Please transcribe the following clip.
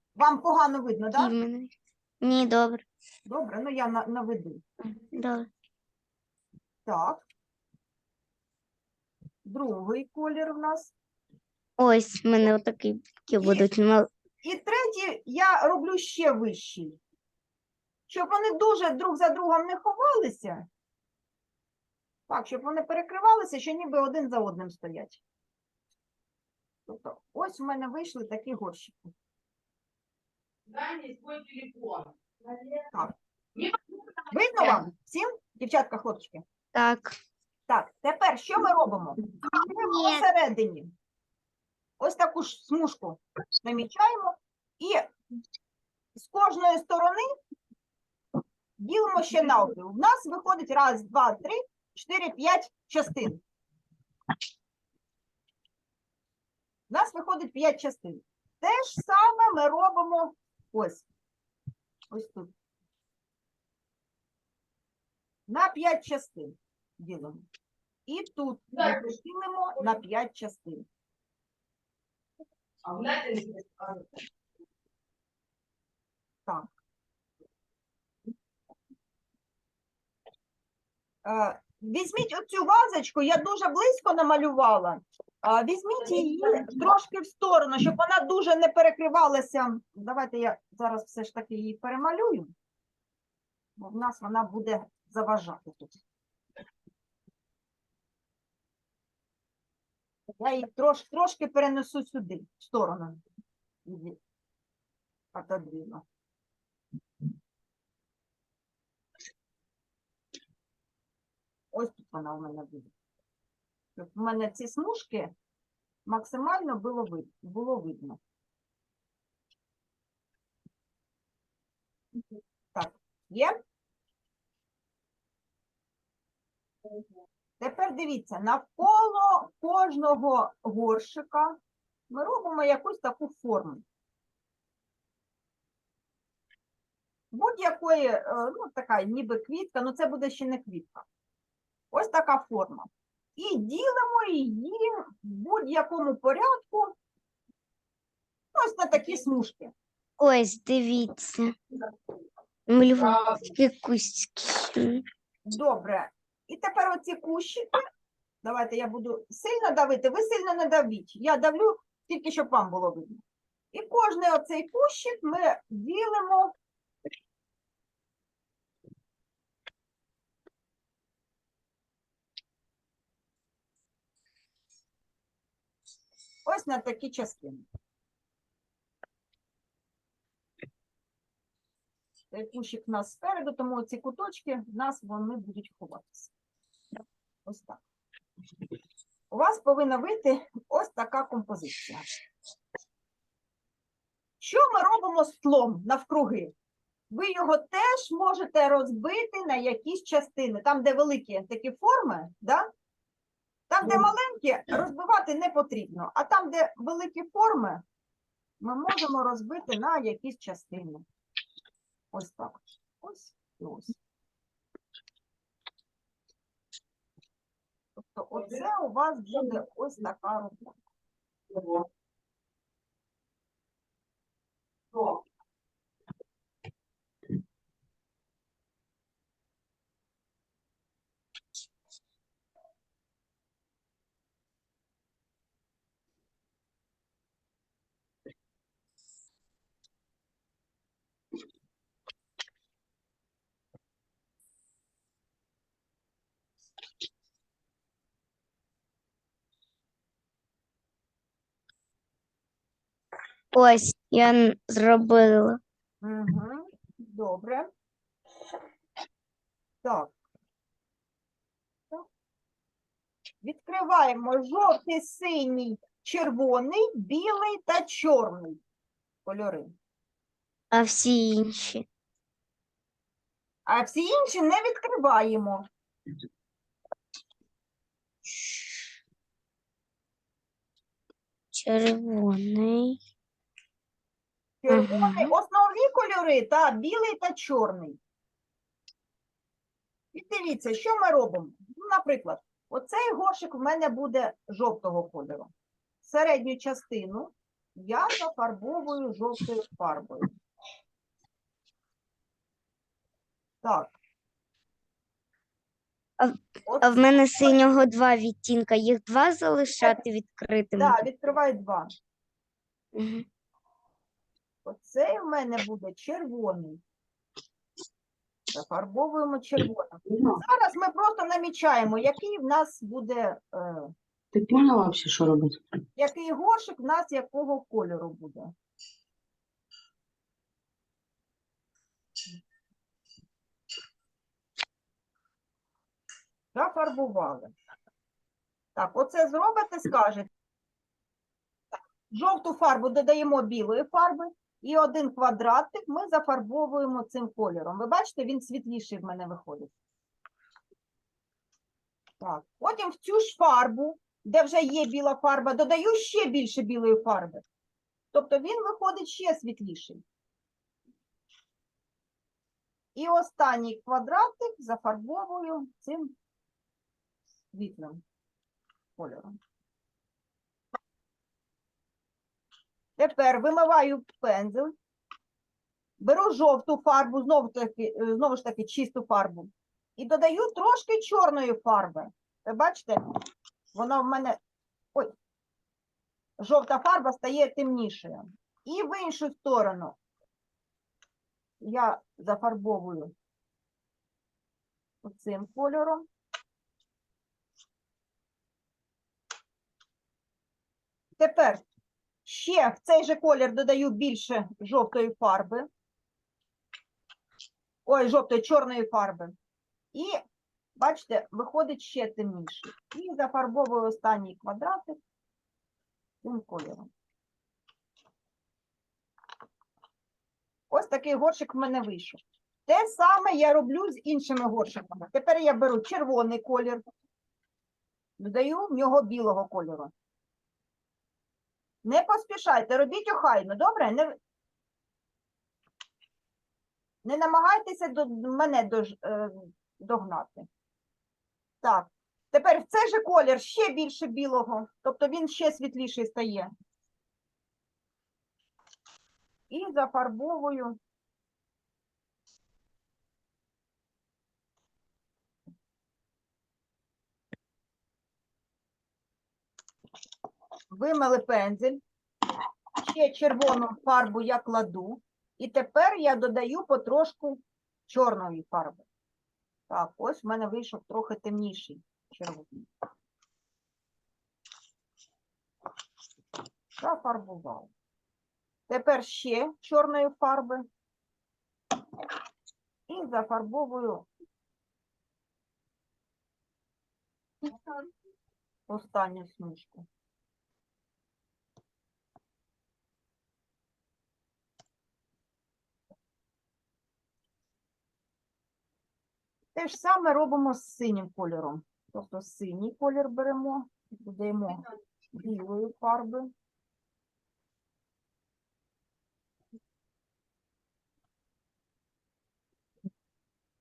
Вам погано видно, так? Да? іменно. Ні, добре. Добре, ну я на- наведу. добре. Так. Другий колір в нас. Ось в мене отакі такі будуть. мал- І третій я роблю ще вищий. Щоб вони дуже друг за другом не ховалися. Так, щоб вони перекривалися, що ніби один за одним стоять. Тобто, ось у мене вийшли такі горщики. Дай мне свой телефон. Видно вам? Всім, дівчатка, хлопчики? Так. Так, тепер що ми робимо? Ми посередині ось таку ж смужку намічаємо і з кожної сторони ділимо ще навпіл. У нас виходить раз, два, три, чотири, п'ять частин. У нас виходить п'ять частин. Те ж саме ми робимо ось. Ось тут. На п'ять частин ділимо. І тут ми поділимо на п'ять частин. Скажет. Е, Візьміть оцю вазочку, я дуже близько намалювала. Е, Візьміть її трошки в сторону, щоб вона дуже не перекривалася. Давайте я зараз все ж таки її перемалюю, бо в нас вона буде заважати тут. Я її трош, трошки перенесу сюди, в сторону. Отодвину. Ось тут вона у мене буде. В мене ці смужки максимально було, вид, було видно. Так, є? Тепер дивіться, навколо кожного горшика ми робимо якусь таку форму. Будь-якої, е, ну така ніби квітка, ну це буде ще не квітка. Ось така форма. І ділимо її в будь-якому порядку. Ось на такі смужки. Ось, дивіться. Малював кустики. Добре. І тепер оці кущики. Давайте я буду сильно давити. Ви сильно не давіть. Я давлю тільки, щоб вам було видно. І кожний оцей кущик ми ділимо. Ось на такі частини. Кущик в нас спереду, тому ці куточки в нас вони будуть ховатися. Ось так. У вас повинна вийти ось така композиція. Що ми робимо з тлом навкруги? Ви його теж можете розбити на якісь частини. Там, де великі такі форми, да? Там, де маленькі, розбивати не потрібно. А там, де великі форми, ми можемо розбити на якісь частини. Ось так. Ось і ось. Тобто, оце у вас буде ось така робота. Ось я зробила. Угу. Добре. Так. Так. Відкриваємо жовтий, синій, червоний, білий та чорний кольори. А всі інші. А всі інші не відкриваємо. Червоний. Червоний, Мгм. основні кольори та білий та чорний. І дивіться, що ми робимо. Ну, наприклад, оцей горшик в мене буде жовтого кольору. Середню частину я зафарбовую жовтою фарбою. Так. А- От, А в мене синього два відтінка. Їх два залишати відкритими. да, відкривай два. Мгм. Оцей в мене буде червоний. Зафарбовуємо червоним. Зараз ми просто намічаємо, який в нас буде, е, Ти поняла вообще, що робити? який горшик в нас якого кольору буде. Зафарбували. Так, оце зробите, скажете. Жовту фарбу додаємо білої фарби, і один квадратик ми зафарбовуємо цим кольором. Ви бачите, він світліший в мене виходить. Так, потім в цю ж фарбу, де вже є біла фарба, додаю ще більше білої фарби. Тобто він виходить ще світліший. І останній квадратик зафарбовую цим світлим кольором. Тепер вимиваю пензель, беру жовту фарбу, знову, таки, е, знову ж таки чисту фарбу, і додаю трошки чорної фарби. Ви бачите, вона в мене. Ой, жовта фарба стає темнішою. І в іншу сторону я зафарбовую цим кольором. Тепер ще в цей же колір додаю більше жовтої фарби. Ой, жовтої чорної фарби. І, бачите, виходить ще темніше. І зафарбовую останній квадратик цим кольором. Ось такий горщик в мене вийшов. Те саме я роблю з іншими горщиками. Тепер я беру червоний колір, додаю в нього білого кольору. Не поспішайте, робіть охайно, добре? Не, не намагайтеся до мене до, е, догнати. Так, тепер цей же колір ще більше білого, тобто він ще світліший стає. І зафарбовую. Вимили пензель. Ще червону фарбу я кладу. І тепер я додаю потрошку чорної фарби. Так, ось в мене вийшов трохи темніший червоний. Зафарбував. Тепер ще чорної фарби. І зафарбовую останню смужку. Те ж саме робимо з синім кольором. Тобто синій колір беремо, додаємо білої фарби.